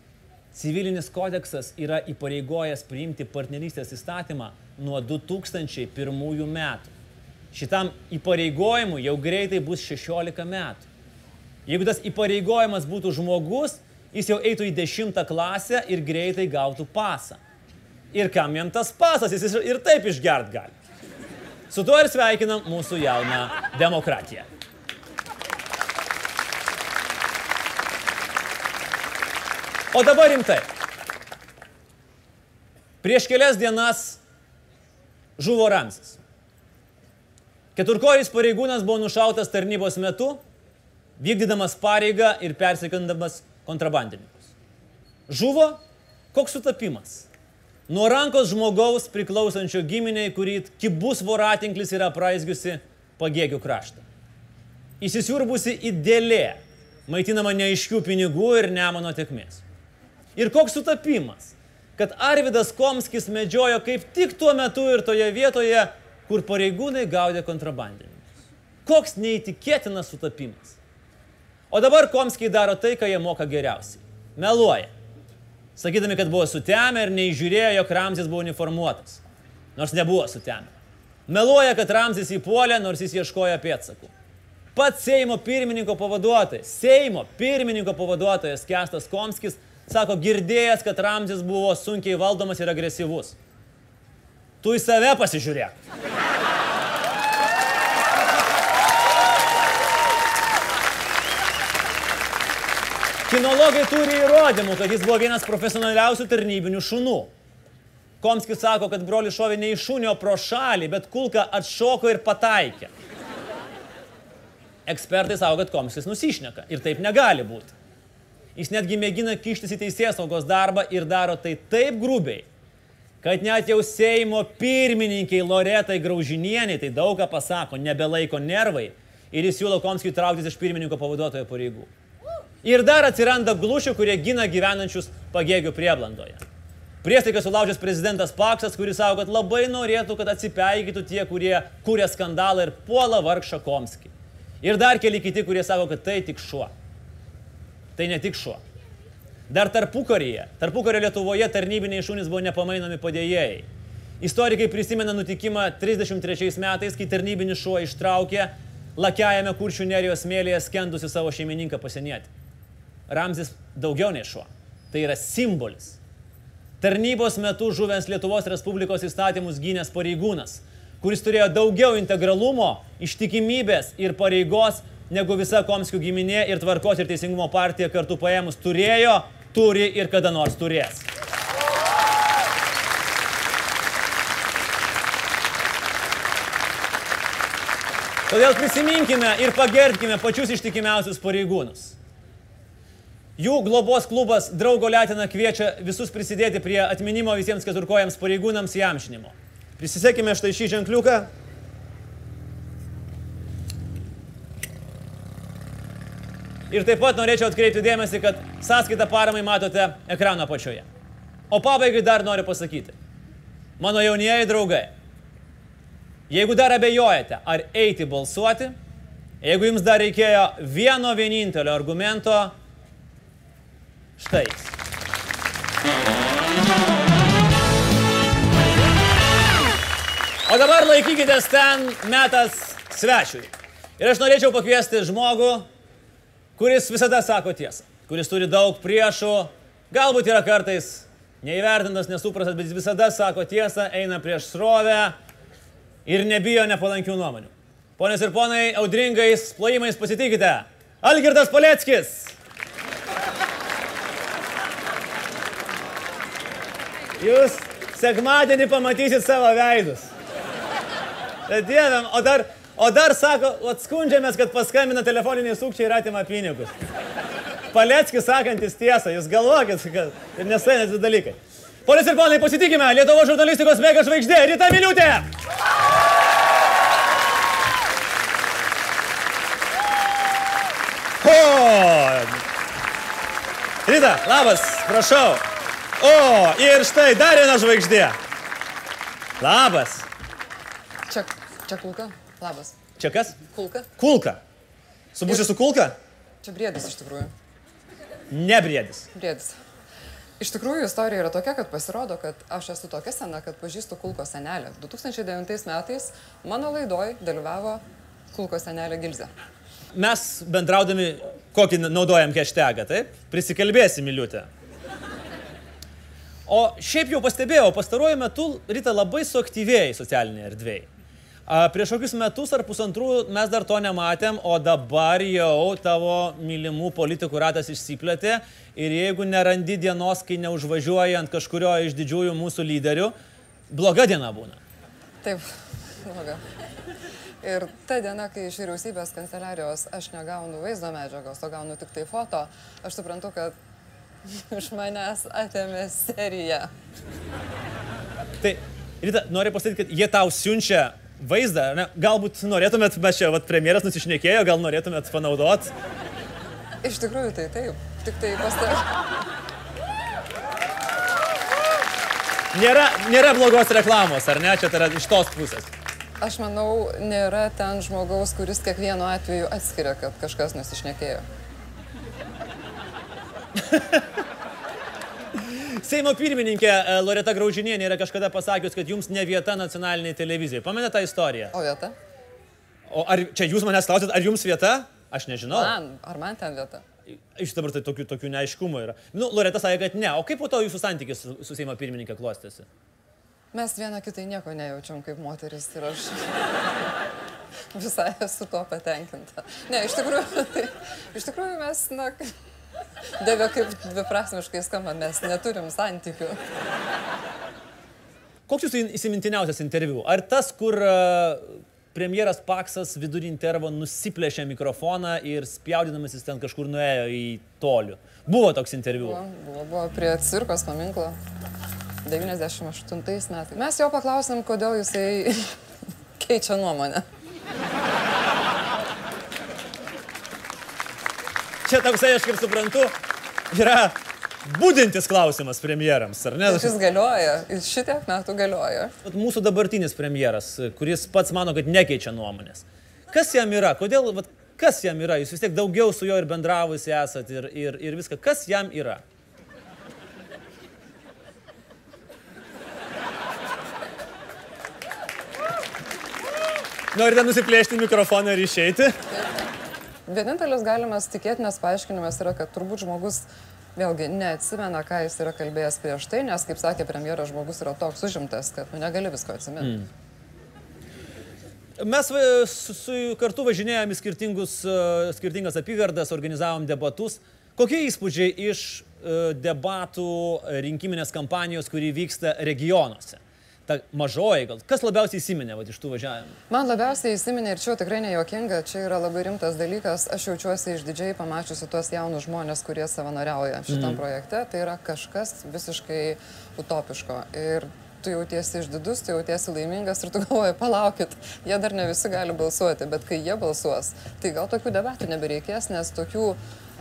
Civilinis kodeksas yra įpareigojęs priimti partnerystės įstatymą nuo 2001 metų. Šitam įpareigojimui jau greitai bus 16 metų. Jeigu tas įpareigojimas būtų žmogus, jis jau eitų į 10 klasę ir greitai gautų pasą. Ir kam jam tas pasas, jis ir taip išgert gali. Su tuo ir sveikinam mūsų jauną demokratiją. O dabar rimtai. Prieš kelias dienas žuvo Ramsis. Keturkoris pareigūnas buvo nušautas tarnybos metu, vykdydamas pareigą ir persekindamas kontrabandininkus. Žuvo koks sutapimas. Nuo rankos žmogaus priklausančio giminiai, kurį kibus voratinklis yra praizgiusi pagėgių kraštą. Įsisiurbusi įdėlė, maitinama neaiškių pinigų ir nemono tekmės. Ir koks sutapimas, kad Arvidas Komskis medžiojo kaip tik tuo metu ir toje vietoje, kur pareigūnai gaudė kontrabandininkus. Koks neįtikėtinas sutapimas. O dabar Komskiai daro tai, ką jie moka geriausiai. Meluoja sakydami, kad buvo sutemę ir neįžiūrėjo, jog Ramzis buvo uniformuotas. Nors nebuvo sutemę. Meluoja, kad Ramzis įpuolė, nors jis ieškojo pėdsakų. Pats Seimo pirmininko pavaduotojas, Seimo pirmininko pavaduotojas Kestas Komskis sako girdėjęs, kad Ramzis buvo sunkiai valdomas ir agresyvus. Tu į save pasižiūrėk. Kinologai turi įrodymų, kad jis buvo vienas profesionaliausių tarnybinių šunų. Komskis sako, kad brolis šovė ne iš šunio pro šalį, bet kulka atšoko ir pataikė. Ekspertai sako, kad Komskis nusišneka ir taip negali būti. Jis netgi mėgina kištis į teisės saugos darbą ir daro tai taip grubiai, kad net jau Seimo pirmininkiai Loretai Graužinieniai tai daug ką pasako, nebelaiko nervai ir jis siūlo Komskijui trauktis iš pirmininko pavaduotojo pareigų. Ir dar atsiranda glušių, kurie gina gyvenančius pagėgių prieblandoje. Priestaiką sulaužęs prezidentas Paksas, kuris sako, kad labai norėtų, kad atsipeikytų tie, kurie kūrė skandalą ir puola vargšą Komskį. Ir dar keli kiti, kurie sako, kad tai tik šuo. Tai ne tik šuo. Dar tarpukaryje, tarpukario Lietuvoje tarnybiniai šunys buvo nepamainomi padėjėjai. Istorikai prisimena nutikimą 33 metais, kai tarnybinis šuo ištraukė lakiajame kuršių nerijos smėlėje skendusi savo šeimininką pasenietį. Ramzis daugiau nei šuo. Tai yra simbolis. Tarnybos metu žuvęs Lietuvos Respublikos įstatymus gynęs pareigūnas, kuris turėjo daugiau integralumo, ištikimybės ir pareigos, negu visa Komskių giminė ir tvarkos ir teisingumo partija kartu paėmus turėjo, turi ir kada nors turės. Todėl prisiminkime ir pagerbkime pačius ištikimiausius pareigūnus. Jų globos klubas Draugo Letina kviečia visus prisidėti prie atminimo visiems keturkojams pareigūnams įamžinimo. Prisisekime štai šį ženkliuką. Ir taip pat norėčiau atkreipti dėmesį, kad sąskaitą paramai matote ekrano apačioje. O pabaigai dar noriu pasakyti. Mano jaunieji draugai, jeigu dar abejojate, ar eiti balsuoti, jeigu jums dar reikėjo vieno vienintelio argumento, štai jis. O dabar laikykitės ten metas svečiui. Ir aš norėčiau pakviesti žmogų, kuris visada sako tiesą, kuris turi daug priešų, galbūt yra kartais neįvertintas, nesuprastas, bet jis visada sako tiesą, eina prieš srovę ir nebijo nepalankių nuomonių. Ponės ir ponai, audringais plojimais pasitikite. Algirdas Paleckis. Jūs sekmadienį pamatysit savo veidus. Dievėm, o dar, o dar sako, atskundžiamės, kad paskambina telefoniniai sukčiai ir atima pinigus. Paleckis sakantis tiesą, jūs galvokit, kad ir nesainės dalykai. Polis ir ponai, pasitikime, Lietuvo žurnalistikos mega žvaigždė, Rita Miliutė. O! Rita, labas, prašau. O, ir štai dar viena žvaigždė. Labas. Čia, čia kulka. Labas. Čia kas? Kulka. Kulka. Subusi su kulka? Čia briedis iš tikrųjų. Nebriedis. Briedis. Iš tikrųjų, istorija yra tokia, kad pasirodo, kad aš esu tokia sena, kad pažįstu Kulko senelę. 2009 metais mano laidoj dalyvavo Kulko senelė Gilze. Mes bendraudami, kokį naudojam hashtagą, taip? Prisikalbėsim, Miliutė. O šiaip jau pastebėjau, pastaruoju metu Rita labai suaktyvėjai socialinėje erdvėje. A, prieš kokius metus ar pusantrų mes dar to nematėm, o dabar jau tavo mylimų politikų ratas išsiplėtė ir jeigu nerandi dienos, kai neužvažiuoji ant kažkurio iš didžiųjų mūsų lyderių, bloga diena būna. Taip, bloga. Ir ta diena, kai iš vyriausybės kanceliarijos aš negaunu vaizdo medžiagos, o gaunu tik tai foto, aš suprantu, kad iš manęs atėmė seriją. Tai, Rita, noriu pasakyti, kad jie tau siunčia vaizdą, ne? Galbūt norėtumėt, mes čia, vat, premjeras nusišnekėjo, gal norėtumėt panaudot. Iš tikrųjų tai taip, tik tai pastar... Nėra, nėra blogos reklamos, ar ne? Čia tai yra iš tos pusės. Aš manau, nėra ten žmogaus, kuris kiekvienu atveju atskiria, kad kažkas nusišnekėjo. Seimo pirmininkė e, Loreta Graužinienė yra kažkada pasakius, kad jums ne vieta nacionaliniai televizijai. Pamenate tą istoriją? O vieta? O ar čia jūs manęs klausėt, ar jums vieta? Aš nežinau. Man, ar man ten vieta? Iš dabar tai tokių, tokių neaiškumų yra. Nu, Loreta sakė, kad ne. O kaip po to jūsų santykis su, su Seimo pirmininkė klostėsi? Mes viena kitai nieko nejaučiam kaip moteris ir aš visai esu tuo patenkinta. Ne, iš tikrųjų, tai, iš tikrųjų mes, na, dėvė kaip dviprasmiškai skamba, mes neturim santykių. Koks jūsų įsimintiniausias interviu? Ar tas, kur e, premjeras Paksas vidurį intervo nusiplėšė mikrofoną ir spjaudinamas jis ten kažkur nuėjo į tolių? Buvo toks interviu. Buvo, buvo, buvo prie cirkos paminklo 98 metais. Mes jo paklausėm, kodėl jisai keičia nuomonę. Čia toksai, aš kaip suprantu, yra būdintis klausimas premjerams, ar ne? Šis galioja, jis šitiek metų galioja. Vat Mūsų dabartinis premjeras, kuris pats mano, kad nekeičia nuomonės. Kas jam yra? Kodėl, vat, kas jam yra? Jūs vis tiek daugiau su juo ir bendravusi esat ir, ir, ir viską. Kas jam yra? Norite nusiplėšti mikrofoną ir išeiti? Vienintelis galimas tikėtinas paaiškinimas yra, kad turbūt žmogus vėlgi neatsimena, ką jis yra kalbėjęs prieš tai, nes, kaip sakė premjeras, žmogus yra toks užimtas, kad nu, negali visko atsiminti. Mm. Mes va, su, su kartu važinėjom į e, skirtingas apygardas, organizavom debatus. Kokie įspūdžiai iš e, debatų e, rinkiminės kampanijos, kuri vyksta regionuose? Ta mažoji, gal kas labiausiai įsiminė va, iš tų važiavimų? Man labiausiai įsiminė ir čia tikrai nejuokinga, čia yra labai rimtas dalykas. Aš jaučiuosi išdidžiai pamačiusi tuos jaunus žmonės, kurie savanoriauja šitam Mhm. projekte. Tai yra kažkas visiškai utopiško. Ir tu jautiesi išdidus, tu jautiesi laimingas ir tu galvoji, palaukit, jie dar ne visi gali balsuoti, bet kai jie balsuos, tai gal tokių debatų nebereikės, nes tokių